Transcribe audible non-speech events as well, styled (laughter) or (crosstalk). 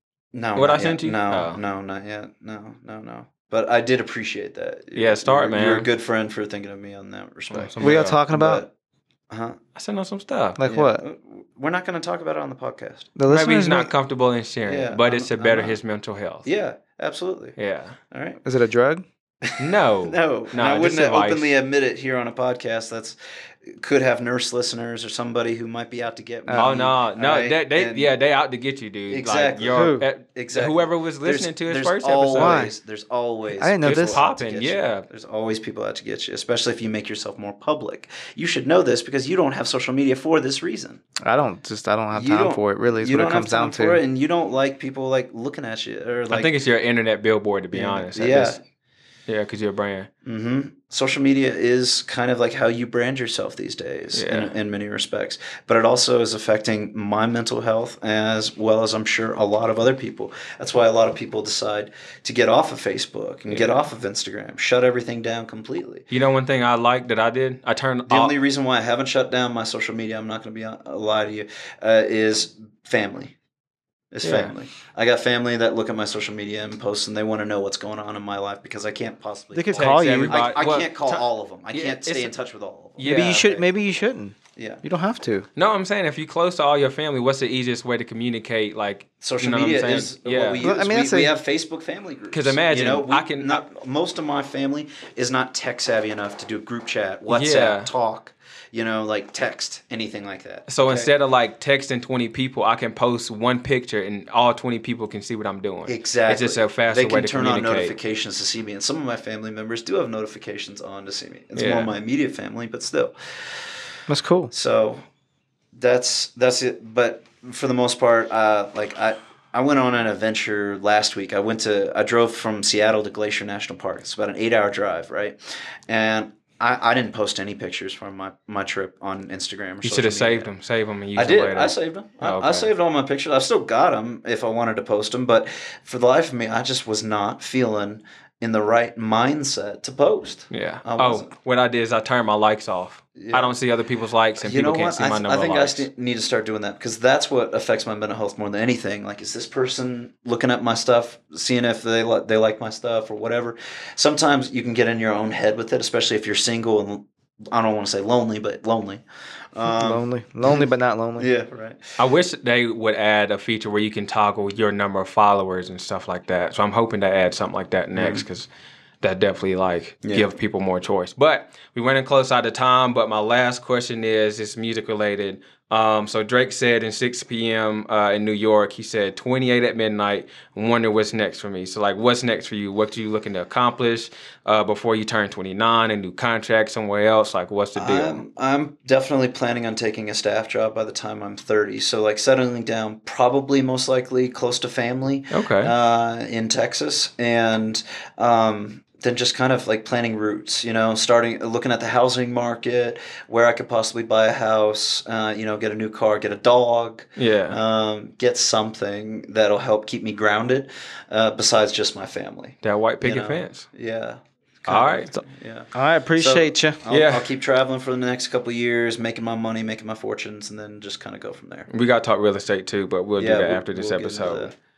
No. What not I sent yet. you? No, Oh. no, not yet. No, no, no. But I did appreciate that. Yeah, start, You're a man. good friend for thinking of me on that respect. Some What are y'all stuff. talking about? But, huh? I sent on some stuff Like Yeah. what? Uh, We're not going to talk about it on the podcast. The maybe he's listeners not may- comfortable in sharing it, Yeah, but I'm- it's to I'm better not. his mental health Yeah, absolutely. yeah All right. Is it a drug? no (laughs) No, and Nah, I just wouldn't advice. openly admit it here on a podcast. That's could have nurse listeners or somebody who might be out to get me. Oh no, no, Alright, they, they Um, and- yeah, they out to get you, dude. Exactly. Like, your, Who? eh, Exactly. Whoever was There's- listening to his there's first episode, always, There's always. I didn't know people this. out to Popping, get you. yeah. There's always people out to get you, especially if you make yourself more public. You should know this because you don't have social media for this reason. I don't just I don't have You time don't- for it. Really, is you what it don't have comes down time for it, to. and you don't like people like looking at you or like. I think it's your internet billboard, to be honest. at Yeah. this- yeah, because you're a brand. hmm Social media is kind of like how you brand yourself these days Yeah. in, in many respects, but it also is affecting my mental health as well as I'm sure a lot of other people. That's why a lot of people decide to get off of Facebook and get off of Instagram, shut everything down completely. You know, one thing I like that I did, I turned The all- only reason why I haven't shut down my social media, I'm not going to be a lie to you, uh, is family. It's Yeah. family. I got family that look at my social media and posts, and they want to know what's going on in my life because I can't possibly. They could call- text call you. everybody- I, I well, can't call t- all of them. I yeah, can't it's- stay in touch with all of them. Yeah, Maybe you should. right. Maybe you shouldn't. Yeah. You don't have to. No, I'm saying if you're close to all your family, what's the easiest way to communicate? Like Social you know what I'm media saying? is yeah. what we use. Well, I mean, we, that's we a- have Facebook family groups. 'Cause imagine, you know, we, I can- not most of my family is not tech savvy enough to do group chat, WhatsApp, Yeah. talk, you know, like text, anything like that. so Okay? instead of like texting 20 people, I can post one picture and all 20 people can see what I'm doing. Exactly. It's just a faster They can way to turn on communicate. notifications to see me, and some of my family members do have notifications on to see me. It's Yeah. more my immediate family, but still. That's cool. So that's that's it. But for the most part, uh, like I. I went on an adventure last week. I went to I drove from Seattle to Glacier National Park. It's about an eight hour drive, right? And I, I didn't post any pictures from my, my trip on Instagram. Or You social should have saved media. them, save them, and use I them did. later. I saved them. I, Oh, I okay. saved all my pictures. I've still got them if I wanted to post them, but for the life of me, I just was not feeling in the right mindset to post. yeah. I oh, wasn't. what I did is I turned my likes off. I don't see other people's likes, and you know people can't what? see I, my th- number I think of I likes. st- need to start doing that because that's what affects my mental health more than anything. Like, is this person looking at my stuff, seeing if they li- they like my stuff or whatever? Sometimes you can get in your own head with it, especially if you're single and I don't want to say lonely, but lonely. Um, lonely, lonely, but not lonely. Yeah, right. I wish they would add a feature where you can toggle your number of followers and stuff like that. So I'm hoping to add something like Mm-hmm. that next because that definitely like give people more choice. But we went in close out of time. But my last question is it's music related. Um, so Drake said in 6 p.m. Uh, in New York, he said 28 at midnight. Wonder what's next for me. So like, what's next for you? What are you looking to accomplish uh, before you turn 29? A new contract somewhere else? Like, what's the deal? I'm, I'm definitely planning on taking a staff job by the time I'm 30. So, like, settling down, probably most likely close to family okay. uh, in Texas. And um, then just kind of like planning routes, you know, starting looking at the housing market, where I could possibly buy a house, uh, you know, get a new car, get a dog, Yeah. um, get something that'll help keep me grounded, uh, besides just my family. that white picket know. fence. Yeah. All right. Yeah. I appreciate you. I'll, Yeah. I'll keep traveling for the next couple of years, making my money, making my fortunes, and then just kind of go from there. We got to talk real estate too, but we'll do that we'll- after this we'll get into episode. that.